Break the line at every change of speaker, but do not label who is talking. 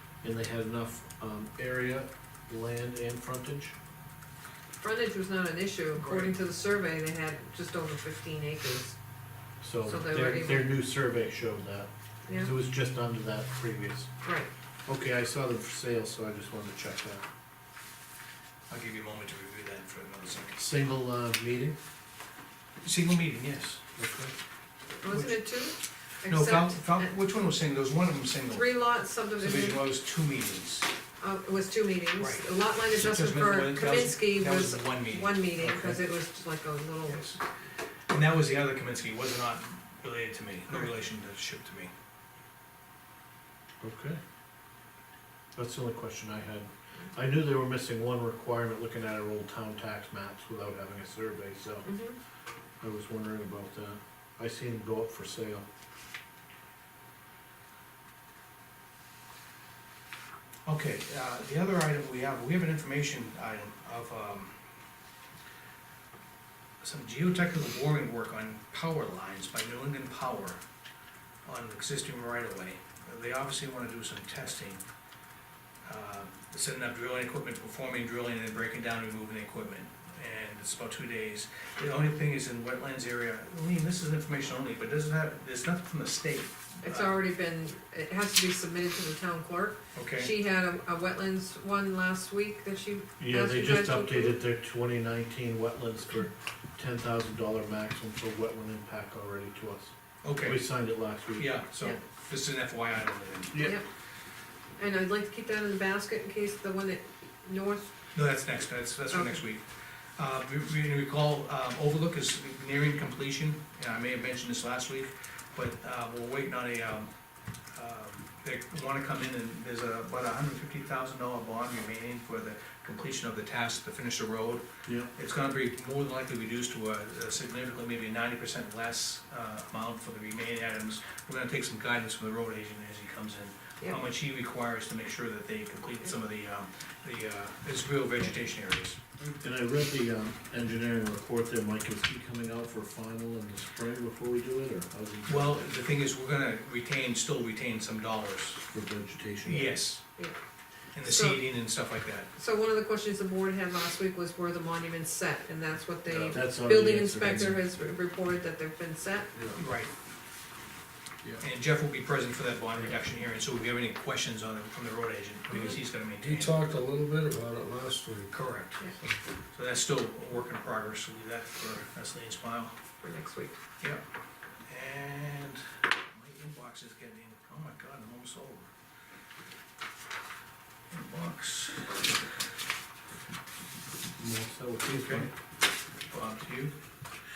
And they had enough, um, area, land and frontage?
Frontage was not an issue, according to the survey, they had just over fifteen acres,
So
So they were
their,
able-
their new survey showed that,
yeah,
'cause it was just under that previous.
right.
Okay, I saw them for sale, so I just wanted to check that.
I'll give you a moment to review that for another second.
Single, uh, meeting?
Single meeting, yes.
Okay.
Wasn't it two?
No, Val,
Except
Val, which one was single? There was one of them single.
Three lot
Subdivision
subdivision,
was two meetings.
uh, it was two meetings,
Right.
The lot line adjustment
Adjustment
for
was- that was-
Kaminsky
That was
was
one meeting.
one meeting, cause
Okay.
it was like a little,
Yes. And that was the other Kaminsky, was not related to me, no
Right.
relationship to me.
Okay. That's the only question I had. I knew they were missing one requirement, looking at our old town tax maps without having a survey, so
Mhm.
I was wondering about that. I seen them go up for sale.
Okay, uh, the other item we have, we have an information item of, um, some geotechnical boring work on power lines by New England Power on an existing right of way. They obviously wanna do some testing. Uh, setting up drilling equipment, performing drilling and then breaking down, removing the equipment. And it's about two days. The only thing is in wetlands area, Lean, this is information only, but doesn't have, there's nothing from the state.
it's
Uh,
already been, it has to be submitted to the town clerk.
Okay.
She had a, a wetlands one last week that she,
Yeah, they
Ask you
just
guys to approve.
updated their twenty nineteen wetlands for ten thousand dollar maximum for wetland impact already to us.
Okay.
We signed it last week.
Yeah, so,
Yeah.
this is an FYI, item then.
Yep. and I'd like to keep that in the basket in case the one that north,
no, that's next, that's, that's for
Okay.
next week. Uh, we, we recall, um, Overlook is nearing completion, and I may have mentioned this last week, but, uh, we're waiting on a, um, um, they wanna come in and there's a, about a hundred fifty thousand dollar bond remaining for the completion of the task to finish the road.
Yeah.
It's gonna be more than likely reduced to a a significantly, maybe ninety percent less uh, amount for the remaining items. We're gonna take some guidance from the road agent as he comes in, how
Yeah.
much he requires to make sure that they complete some of the, um, the, uh, his real vegetation areas.
And I read the, um, engineering report there, Mike, is he coming out for final in the spring before we do it, or how's he?
Well, the thing is, we're gonna retain, still retain some dollars.
For vegetation?
Yes.
Yeah.
And the
So-
seeding and stuff like that.
so one of the questions the board had last week was were the monuments set, and that's what they
That's already
Building
answered.
inspector has re- reported that they've been set,
Yeah.
Right.
Yeah.
And Jeff will be present for that bond reduction hearing, so if you have any questions on, from the road agent, because he's gonna
He
maintain.
talked a little bit about it last week.
Correct. So that's still a work in progress, we'll leave that for, that's Lean's file.
for next week.
Yeah. And my inbox is getting, oh my god, I'm almost over. Inbox,
Well, So with these,
okay. Bob, to you.